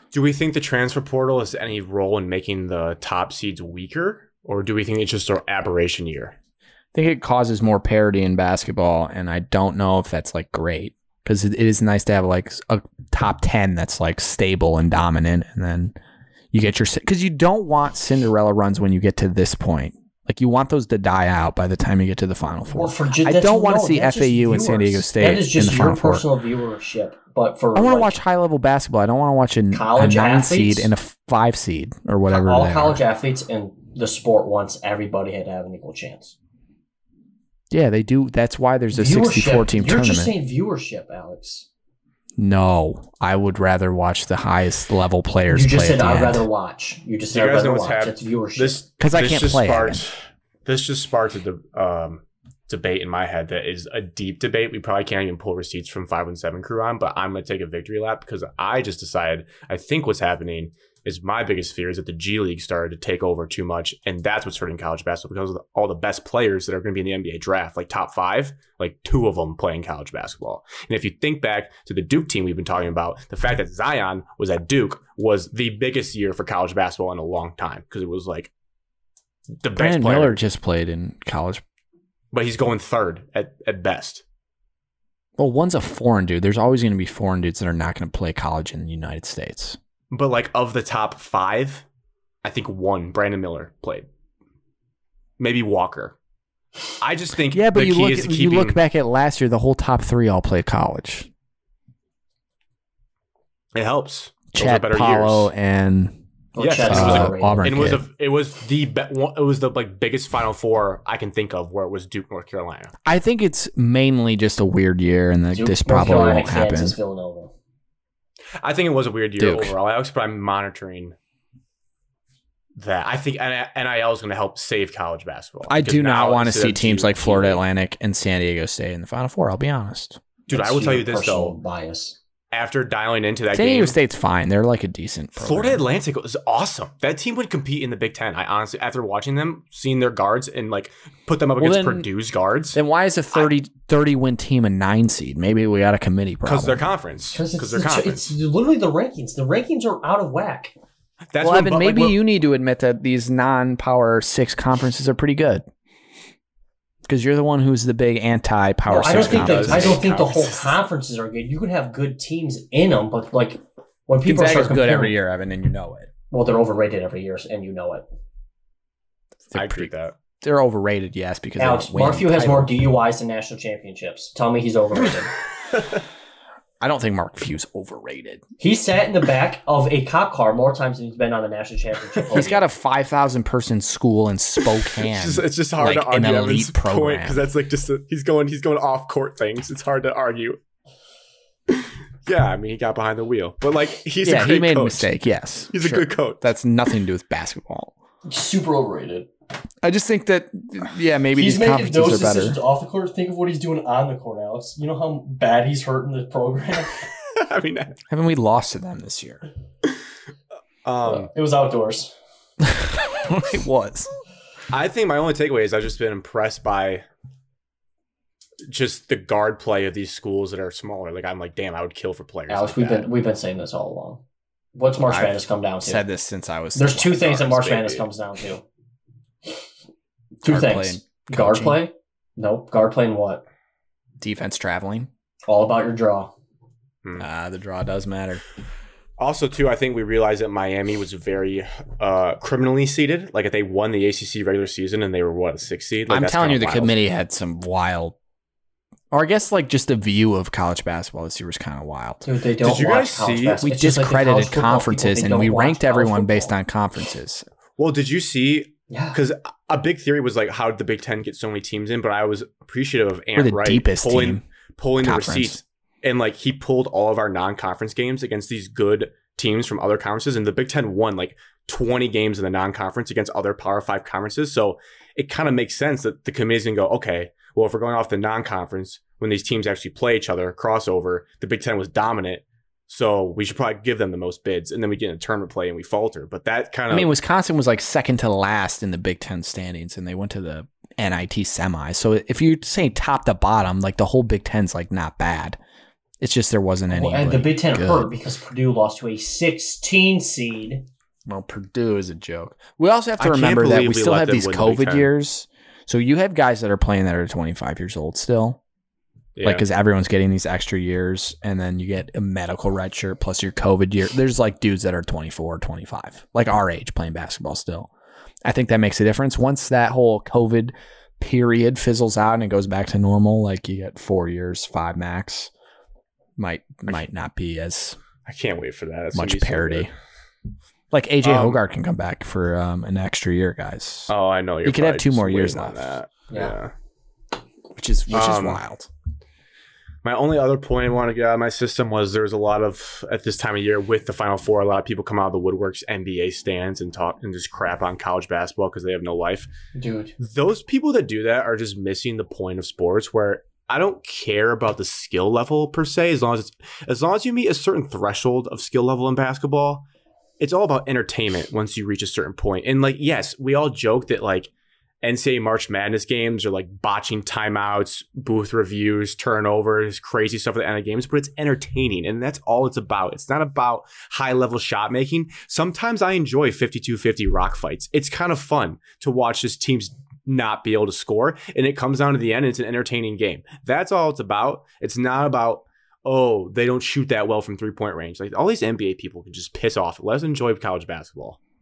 Do we think the transfer portal has any role in making the top seeds weaker, or do we think it's just an aberration year? I think it causes more parity in basketball, and I don't know if that's like great because it it is nice to have like a top 10 that's like stable and dominant, and then you get your because you don't want Cinderella runs when you get to this point. Like you want those to die out by the time you get to the final four. Well, for ju- I that's- don't want to no, see that's just FAU and San viewers. Diego State That is just in the your final four. personal viewership, but for I want to like, watch high level basketball. I don't want to watch an, a College nine athletes? seed and a five seed or whatever. all they college are. athletes and the sport wants everybody had to have an equal chance. Yeah, they do. That's why there's a Viewership. 64 team You're tournament. just saying viewership, Alex. no, I would rather watch the highest level players you just play said I'd at the rather end. watch. You just Do said you I'd guys know what's rather watch. happened? That's viewership. This 'Cause I this can't just play it. Sparked, this just sparked a de- um, debate in my head that is a deep debate. We probably can't even pull receipts from five and seven crew on, but I'm going to take a victory lap because I just decided. I think what's happening is my biggest fear is that the G League started to take over too much, and that's what's hurting college basketball because of the- all the best players that are going to be in the NBA draft, like top five, like two of them playing college basketball. And if you think back to the Duke team we've been talking about, the fact that Zion was at Duke was the biggest year for college basketball in a long time because it was like the best Brandon player, Miller just played in college. but he's going third at, at best. Well, one's a foreign dude. There's always going to be foreign dudes that are not going to play college in the United States. But like of the top five, I think one Brandon Miller played, maybe Walker. I just think Yeah, but the you key look, is to you keeping look back at last year, the whole top three all played college. it helps. Those are Chad better Paulo years. and Or Yes, Chad's it was a- overrated. uh, Auburn. And it was kid. a, it was the be, one- it was the like biggest Final Four I can think of where it was Duke North Carolina. I think it's mainly just a weird year, and that Duke, this North probably Carolina, won't happen. Kansas, Villanova. I think it was a weird year Duke. overall. I was probably monitoring that. I think N- NIL is going to help save college basketball. I Because do not now want to instead see of teams two- like Florida Atlantic and San Diego State in the Final Four. I'll be honest. Dude, I That's will tell your you this personal though. Bias. After dialing into that San game, Diego State's fine. They're like a decent. program. Florida Atlantic was awesome. That team would compete in the Big Ten. I honestly, after watching them, seeing their guards and like put them up Well, against then- Purdue's guards Then why is a 30, 30 win team a nine seed? Maybe we got a committee problem. because their conference. Because it's, Because their the- it's conference. literally the rankings. The rankings are out of whack. That's well, what- Evan, but, like, maybe what- you need to admit that these non-power six conferences are pretty good, because you're the one who's the big anti-power Well, I don't six think conference. the, I don't think the whole Conferences. conferences are good. You could have good teams in them, but like when people Gonzaga's start good comparing- every year, Evan, and you know it. well, they're overrated every year, and you know it. I They're, agree pretty, with that. they're overrated, yes, because Alex they don't win Marfew has titles. more DUIs than national championships. Tell me he's overrated. I don't think Mark Few's overrated. He sat in the back of a cop car more times than he's been on a national championship. Oh, He's got a five thousand person school in Spokane. It's just, it's just hard like to argue an Evan's elite point program. because that's like just a, he's going he's going off court things. It's hard to argue. yeah, I mean he got behind the wheel, but like he's yeah, a great he made coach. a mistake. Yes, He's sure. a good coach. That's nothing to do with basketball. super overrated. I just think that yeah, maybe he's these making conferences those are better. decisions off the court. Think of what he's doing on the court, Alex. You know how bad he's hurting the program. I mean, um, Haven't we lost to them this year? um, it was outdoors. it was. I think my only takeaway is I've just been impressed by just the guard play of these schools that are smaller. Like I'm like, damn, I would kill for players. Alex, like we've that. been we've been saying this all along. What's March I've Madness come down to? Said this since I was. There's two things that March Guards, Madness baby. comes down to. Two Guard play things. Guard coaching. play? Nope. Guard play and what? defense traveling. All about your draw. Uh, the draw does matter. Also, too, I think we realized that Miami was very uh, criminally seeded. Like if they won the ACC regular season and they were what a six seed. Like, I'm that's telling you, kinda the wild. committee had some wild, or I guess like just the view of college baskall this year was kind of wild. Dude, they don't you watch guys college see- basketball. We It's just like the college discredited football people, conferences they and don't we watch ranked college everyone based football. on conferences. Well, did you see? Yeah. Because a big theory was like, how did the Big Ten get so many teams in? But I was appreciative of We're Ant the Wright deepest pulling team. pulling conference. the receipts, and like he pulled all of our non-conference games against these good teams from other conferences, and the Big Ten won like 20 games in the non-conference against other Power Five conferences. So it kind of makes sense that the committee's gonna go, okay, well, if we're going off the non-conference when these teams actually play each other, crossover, the Big Ten was dominant. So we should probably give them the most bids, and then we get in a tournament play and we falter. But that kind I of mean, Wisconsin was like second to last in the Big Ten standings, and they went to the NIT semi. So if you say top to bottom, like the whole Big Ten's like not bad. It's just there wasn't any. Well, and the like, Big Ten good- hurt because Purdue lost to a 16 seed. Well, Purdue is a joke. We also have I to can't remember that believe we, we still let have them these win the Big COVID Ten. years. So you have guys that are playing that are 25 years old still, Like 'cause like because everyone's getting these extra years, and then you get a medical red shirt plus your COVID year. There's like dudes that are 24, 25, like our age playing basketball still. I think that makes a difference. Once that whole COVID period fizzles out and it goes back to normal, like you get four years, five max, might might not be as I can't wait for that. It's gonna much be so parity. good. like AJ Um, Hogarth can come back for um, an extra year, guys, oh, I know. You're could have probably two just more years waiting on left. that. yeah. which is which um, is wild. My only other point I want to get out of my system was there's a lot of at this time of year with the Final Four, a lot of people come out of the woodworks NBA stands and talk and just crap on college basketball because they have no life. Dude. Those people that do that are just missing the point of sports where I don't care about the skill level per se, as long as it's as long as you meet a certain threshold of skill level in basketball, it's all about entertainment once you reach a certain point. And like, yes, we all joke that like NCAA March Madness games are like botching timeouts, booth reviews, turnovers, crazy stuff at the end of games, but it's entertaining and that's all it's about. It's not about high level shot making. Sometimes I enjoy 52 50 rock fights. It's kind of fun to watch this team's not be able to score and it comes down to the end and it's an entertaining game. That's all it's about. It's not about oh, they don't shoot that well from three point range. Like all these NBA people can just piss off. Let us enjoy college basketball.